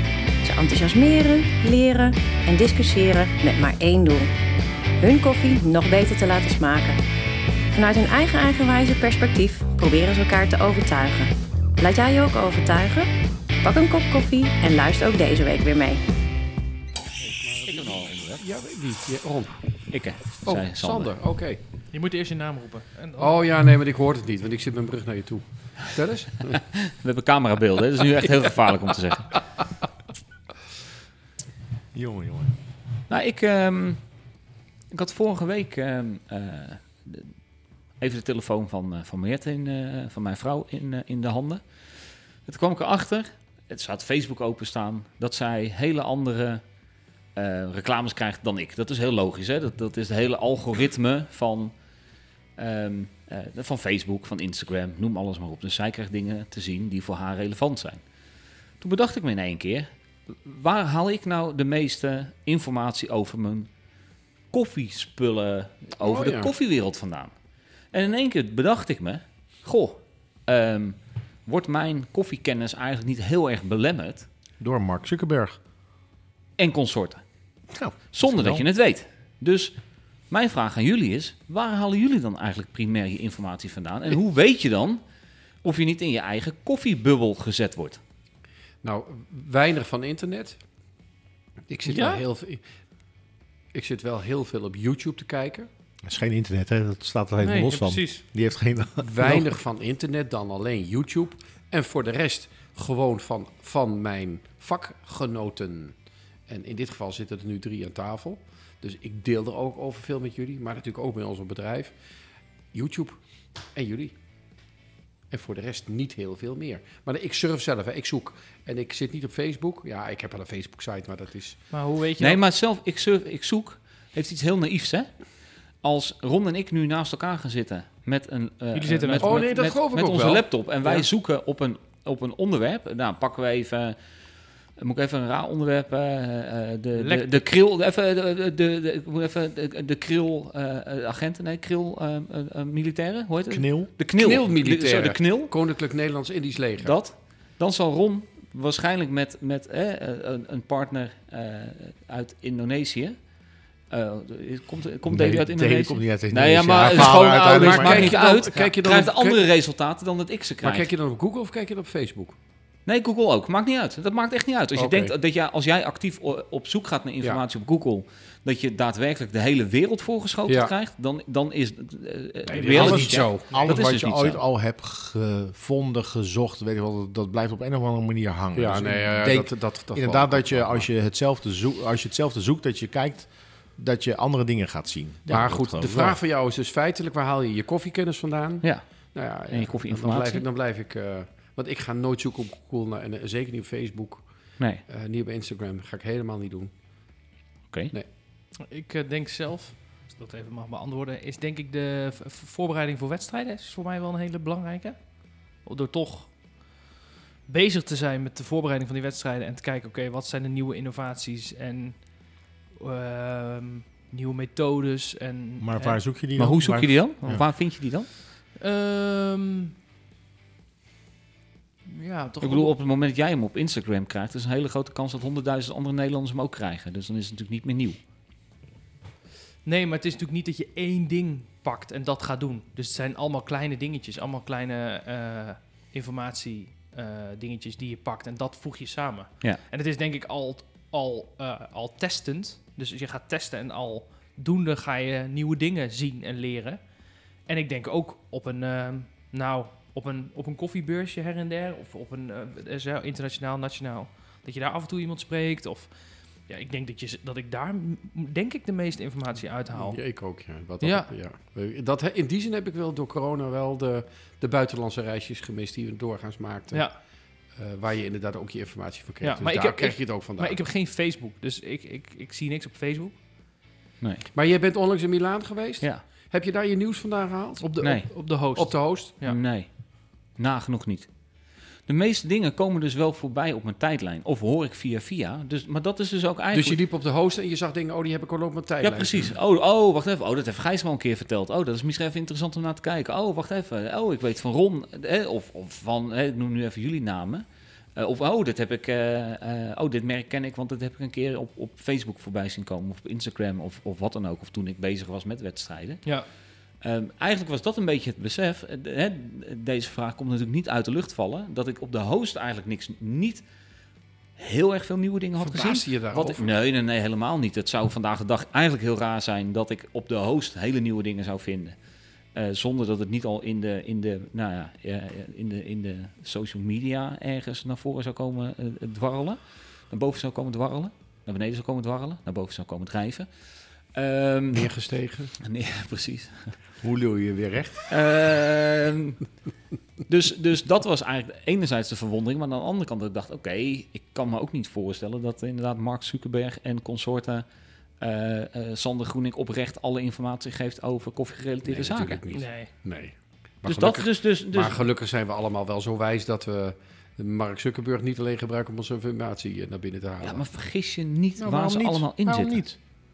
Ze enthousiasmeren, leren en discussiëren met maar één doel: hun koffie nog beter te laten smaken. Vanuit hun eigen eigenwijze perspectief proberen ze elkaar te overtuigen. Laat jij je ook overtuigen? Pak een kop koffie en luister ook deze week weer mee. Ja, wie? Ja, Ron. Ikke, Oh, zei Sander, Sander. oké. Je moet eerst je naam roepen. En dan- Oh ja, nee, maar ik hoorde het niet, want ik zit met mijn brug naar je toe. Vertel eens. We hebben camerabeelden, hè? dat is nu echt heel gevaarlijk om te zeggen. jongen, jongen. Nou, ik, ehm, ik had vorige week ehm, eh, de- even de telefoon van, eh, van Meert, in, eh, van mijn vrouw, in, eh, in de handen. Toen kwam ik erachter, het staat Facebook openstaan, dat zij hele andere eh, reclames krijgt dan ik. Dat is heel logisch, hè? Dat, dat is het hele algoritme van, ehm, eh, van Facebook, van Instagram, noem alles maar op. Dus zij krijgt dingen te zien die voor haar relevant zijn. Toen bedacht ik me in één keer, waar haal ik nou de meeste informatie over mijn koffiespullen, over Oh, de ja. koffiewereld vandaan? En in één keer bedacht ik me, goh, ehm, wordt mijn koffiekennis eigenlijk niet heel erg belemmerd Door Mark Zuckerberg. en consorten? Nou, Zonder dat je misschien het weet. Dus mijn vraag aan jullie is: waar halen jullie dan eigenlijk primair je informatie vandaan? En hoe weet je dan of je niet in je eigen koffiebubbel gezet wordt? Nou, weinig van internet. Ik zit, Ja? wel heel, ve- ik zit wel heel veel op YouTube te kijken. wel. Het is geen internet, hè? dat staat er helemaal nee, los ja, van. precies. Die heeft geen... Weinig van internet dan alleen YouTube. En voor de rest gewoon van, van mijn vakgenoten. En in dit geval zitten er nu drie aan tafel. Dus ik deel er ook over veel met jullie. Maar natuurlijk ook met ons bedrijf. YouTube en jullie. En voor de rest niet heel veel meer. Maar ik surf zelf, hè. ik zoek. En ik zit niet op Facebook. Ja, ik heb wel een Facebook-site, maar dat is... Maar hoe weet je Nee, dat? maar zelf, ik, surf, ik zoek, heeft iets heel naïefs, hè? Als Ron en ik nu naast elkaar gaan zitten met een. eh, Jullie zitten met, met- Oh, nee, dat met- geloof ik met ook onze wel. laptop en wij Ja. zoeken op een, op een onderwerp. Nou, pakken we even. Moet ik even een raar onderwerp? eh, eh, de, de, Lek- de kril. Even, de, de, de, ik moet even de, de kril. eh, eh, agenten, nee, kril. eh, eh, eh, militairen, hoe heet het? Knil. De knil. Knilmilitairen. De, zo, de knil. Koninklijk Nederlands-Indisch Leger. Dat. Dan zal Ron waarschijnlijk met, met eh, een, een partner eh, uit Indonesië. eh, komt komt Davy uit Nee, die Indonesië? komt niet uit nou ja, Indonesië. maar Haar het is vader gewoon oud, uiteindelijk, maar maar- maakt Kijk niet je dan- uit. kijk je dan krijgt op- andere resultaten dan dat ik ze maar krijg. kijk je dan op Google of kijk je dan op Facebook? Nee, Google ook. Maakt niet uit. Dat maakt echt niet uit. Als Oké. je denkt dat jij, als jij actief o- op zoek gaat naar informatie op Google, dat je daadwerkelijk de hele wereld voorgeschoten Ja. krijgt, dan, dan is eh, eh, alles reality niet check. zo. Alles Dat is wat dus je niet ooit zo. al hebt gevonden, gezocht, weet je wel, dat, dat blijft op een of andere manier hangen. Dus ik eh, denk dat, dat inderdaad wel. dat je als je, hetzelfde zoek, als je hetzelfde zoekt, dat je kijkt, dat je andere dingen gaat zien. Ja, maar dat goed, geloof de ik wel. vraag van jou is dus feitelijk, waar haal je je koffiekennis vandaan? Ja. Nou ja, En je ja, koffieinformatie? Dan blijf ik, dan blijf ik eh, want ik ga nooit zoeken op Google, naar- en eh, zeker niet op Facebook, Nee. eh, niet op Instagram. Dat ga ik helemaal niet doen. Ik eh, denk zelf, als ik dat even mag beantwoorden, is denk ik de v- v- voorbereiding voor wedstrijden is voor mij wel een hele belangrijke. Door toch bezig te zijn met de voorbereiding van die wedstrijden en te kijken, oké, wat zijn de nieuwe innovaties en ehm, nieuwe methodes. En, Maar en- waar zoek je die Maar dan? hoe zoek Waar- je die dan? Ja. Waar vind je die dan? Ehm, ja, toch Ik bedoel, op het moment dat jij hem op Instagram krijgt, is een hele grote kans dat honderdduizend andere Nederlanders hem ook krijgen. Dus dan is het natuurlijk niet meer nieuw. Nee, maar het is natuurlijk niet dat je één ding pakt en dat gaat doen. Dus het zijn allemaal kleine dingetjes, allemaal kleine eh, informatie eh, dingetjes die je pakt en dat voeg je samen. Ja. En het is denk ik al, al, eh, al testend. Dus je gaat testen en al doende ga je nieuwe dingen zien en leren. En ik denk ook op een, eh, nou, op een, op een koffiebeursje her en der, of op een eh, zo, internationaal, nationaal, dat je daar af en toe iemand spreekt of... Ja, ik denk dat, je, dat ik daar m- denk ik de meeste informatie uithaal. Ja, ik ook, ja. Wat dat, ja. Nou. Ja. Dat, he- in die zin heb ik wel door corona wel de, de buitenlandse reisjes gemist die we doorgaans maakten. Ja. eh, waar je inderdaad ook je informatie van kreeg. Ja, dus maar ik daar heb- krijg ik- je het ook vandaan. Maar ik heb geen Facebook, dus ik, ik, ik zie niks op Facebook. Nee. Maar jij bent onlangs in Milaan geweest. Ja. Heb je daar je nieuws vandaan gehaald? Op de, Nee. Mm. op, op de host. Op de host? Ja. Nee. Nagenoeg niet. de meeste dingen komen dus wel voorbij op mijn tijdlijn. Of hoor ik via via. Dus, maar dat is dus ook eigenlijk... Dus je liep op de host en je zag dingen, oh, die heb ik al op mijn tijd. Ja, precies. Oh, oh, wacht even. Oh, dat heeft Gijs wel een keer verteld. Oh, dat is misschien even interessant om naar te kijken. Oh, wacht even. Oh, ik weet van Ron. Hè, of, of van, hè, ik noem nu even jullie namen. Eh, of, oh, dat heb ik, eh, eh, oh, dit merk ken ik, want dat heb ik een keer op, op Facebook voorbij zien komen. Of op Instagram of, of wat dan ook. Of toen ik bezig was met wedstrijden. Ja, Ehm, eigenlijk was dat een beetje het besef. Eh, de- hè, deze vraag komt natuurlijk niet uit de lucht vallen. Dat ik op de host eigenlijk niks, niet heel erg veel nieuwe dingen had gezien. Verbaasde je Wat ik, daarover? nee, nee, nee, helemaal niet. Het zou vandaag de dag eigenlijk heel raar zijn dat ik op de host hele nieuwe dingen zou vinden. Eh, zonder dat het niet al in de, in, de, nou ja, eh, eh, in, de, in de social media ergens naar voren zou komen eh, dwarrelen. Naar boven zou komen dwarrelen. Naar beneden zou komen dwarrelen. Naar boven zou komen drijven. Ehm, Neergestegen. nee, precies. Hoe wil je weer recht? Ehm, dus, dus dat was eigenlijk enerzijds de verwondering. Maar aan de andere kant dat ik dacht, oké, ik kan me ook niet voorstellen... dat inderdaad Mark Zuckerberg en consorten... eh, eh, Sander Groening oprecht alle informatie geeft over koffiegerelateerde Nee, zaken. natuurlijk niet. nee. Nee. Maar Dus gelukkig- dat is dus... dus maar gelukkig zijn we allemaal wel zo wijs dat we Mark Zuckerberg niet alleen gebruiken om onze informatie eh, naar binnen te halen. ja, maar vergis je niet Nou, waar waarom ze niet? allemaal in Waarom zitten. niet?